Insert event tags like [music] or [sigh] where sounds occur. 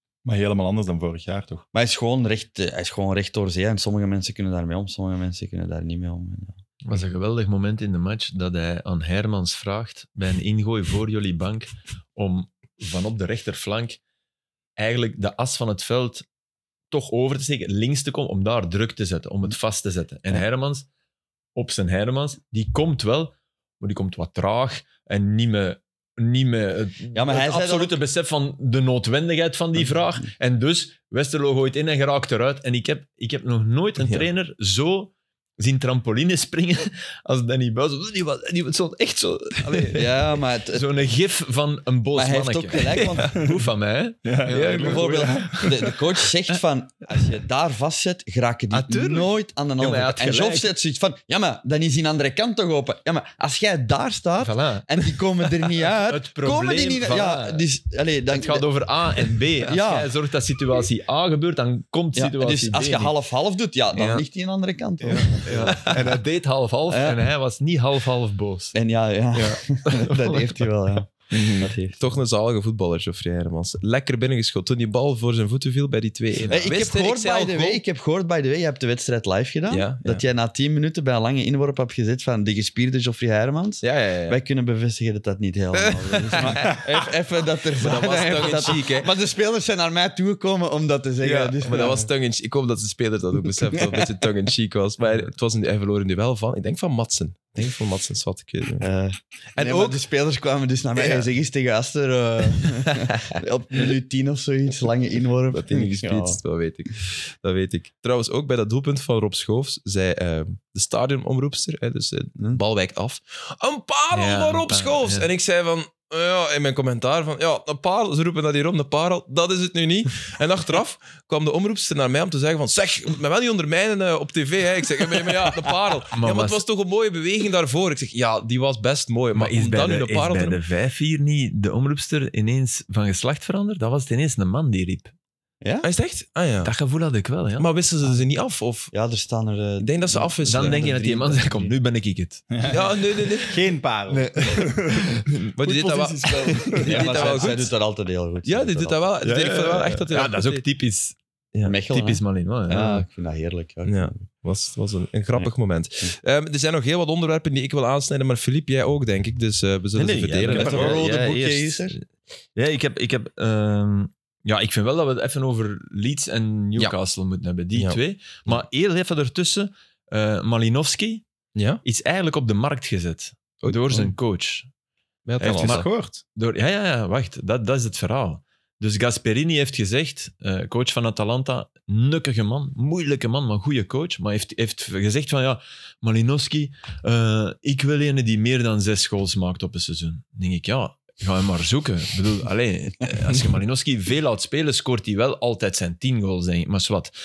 Maar helemaal anders dan vorig jaar, toch? Maar hij is, gewoon recht, eh, hij is gewoon recht door zee. En sommige mensen kunnen daarmee om, sommige mensen kunnen daar niet mee om. En, ja. Het was een geweldig moment in de match dat hij aan Hermans vraagt bij een ingooi voor jullie bank om vanop de rechterflank eigenlijk de as van het veld toch over te steken, links te komen, om daar druk te zetten, om het vast te zetten. En Mhm. Ja. Hermans, op zijn Hermans, die komt wel, maar die komt wat traag en niet meer... Niet meer het, Ja, maar hij het zei dat absolute besef van de noodwendigheid van die vraag. En dus, Westerlo gooit in en geraakt eruit. En ik heb, ik heb nog nooit een Ja. trainer zo zien trampoline springen [laughs] als Danny Buis. Die was, die was zo- echt [laughs] zo- allee, Ja, maar, het, het- zo'n gif van een boos maar hij heeft mannetje. ook gelijk, want [laughs] Goed van mij, hè? Ja, bijvoorbeeld, de, de coach zegt van, als je daar vastzet, geraken die Ah, tuurlijk. nooit aan de maar andere hij had kant. En Joff gelijk. zet zoiets van, ja, maar dan is die andere kant toch open. Ja, maar als jij daar staat Voilà. en die komen er [laughs] niet uit, Het komen die probleem, niet voilà. Ja, dus, allee, dan, Het gaat over A en B. Als Ja. jij zorgt dat situatie A gebeurt, dan komt ja, situatie dus B als je niet. half-half doet, ja, dan Ja. ligt die aan de andere kant. Ja. Ja. En hij deed half-half Ja. en hij was niet half-half boos. En ja, ja, [laughs] dat heeft hij [laughs] wel, ja. Dat heeft Toch een zalige voetballer, Geoffrey Hermans. Lekker binnengeschoten toen die bal voor zijn voeten viel bij die 2-1. Hey, ik, heb Wist er, gehoord, zei by al the goal. way, ik heb gehoord, by the way, je hebt de wedstrijd live gedaan. Ja, ja. Dat jij na 10 minuten bij een lange inworp hebt gezet van de gespierde Geoffrey Hermans. Ja, ja, ja. Wij kunnen bevestigen dat dat niet helemaal zo is. [laughs] Maar eff- even dat er [laughs] Maar dat was even tongue in dat- cheek, hè? Maar de spelers zijn naar mij toegekomen om dat te zeggen. Ja, dus, maar dat was tongue in [laughs] cheek. Ik hoop dat de speler dat ook beseft, dat het een beetje tongue in cheek was. Maar het was een, hij verloor een duel van, ik denk van Matsen. denk van Madsens wat ik weet niet. en En ook... ook- De spelers kwamen dus naar mij Ja. en zeg eens tegen Aster eh, [laughs] op minuut 10 of zoiets, lange inworp. [laughs] Dat hij niet gespeeld dat weet ik. Dat weet ik. Trouwens, ook bij dat doelpunt van Rob Schoofs zei eh, de stadionomroepster, hè, dus eh, de bal wijkt af, een parel Hm? Ja, van een Rob parel, Schoofs. ja. En ik zei van, eh, ja, in mijn commentaar van, ja, een parel, ze roepen dat hier om, een parel, dat is het nu niet. En [laughs] achteraf kwam de omroepster naar mij om te zeggen van, zeg, je moet me wel niet ondermijnen eh, op tv. Hè. Ik zeg, ja, maar- maar ja, de [laughs] parel. ja, maar was- het was toch een mooie beweging daarvoor. Ik zeg, ja, die was best mooi, maar, Maar is om bij, dan de, nu is een parel te bij noemen- de vijf hier niet de omroepster ineens van geslacht veranderd? Dat was het ineens een man die riep. Ja? Ah, is het echt? Ah ja. Dat gevoel had ik wel, ja. Maar wisten ze ze niet af? Of... Ja, er staan er... eh, Ik denk dat ze afwisselen. dan denk je dat die man zegt, kom, nu ben ik ik het. Ja, nee, nee, nee. Geen parel. Nee. Maar die deed dat wel. ja, [laughs] Die deed maar dat zij, wel zij goed. doet dat altijd heel goed. Ja, die doet dat wel. Ja, Dus ik ja, vind wel ja. echt dat hij Ja, dat is ook deed. typisch. Ja, Mechelen, typisch hè? Malinois. wel. Ja. Ah. Ja, ik vind dat heerlijk. Ja. Ja, was, was een, een grappig moment. Ehm, er zijn nog heel wat onderwerpen die ik wil aansnijden, maar Filip, jij ook, denk ik. Dus eh, we zullen Nee, ze nee, jij verdelen. bent hè. er Een Ja, rode ja, boekje eerst. is er. Ja, ik heb... Ik heb ehm, ja, ik vind wel dat we het even over Leeds en Newcastle moeten hebben. Die Ja. twee. Maar heel even ertussen. eh Malinowski Ja? is eigenlijk op de markt gezet. Oei. door zijn Oh, coach. mij had Hij dat heeft al maar- Gescoord. Door, ja, ja, ja, wacht. Dat, dat is het verhaal. Dus Gasperini heeft gezegd, eh, coach van Atalanta, nukkige man, moeilijke man, maar goede coach. Maar heeft, heeft gezegd van, ja, Malinowski, eh, ik wil ene die meer dan zes goals maakt op een seizoen. Dan denk ik, ja, ga hem maar zoeken. Ik bedoel, alleen, als je Malinowski veel laat spelen, scoort hij wel altijd zijn tien goals, denk ik. Maar zwart.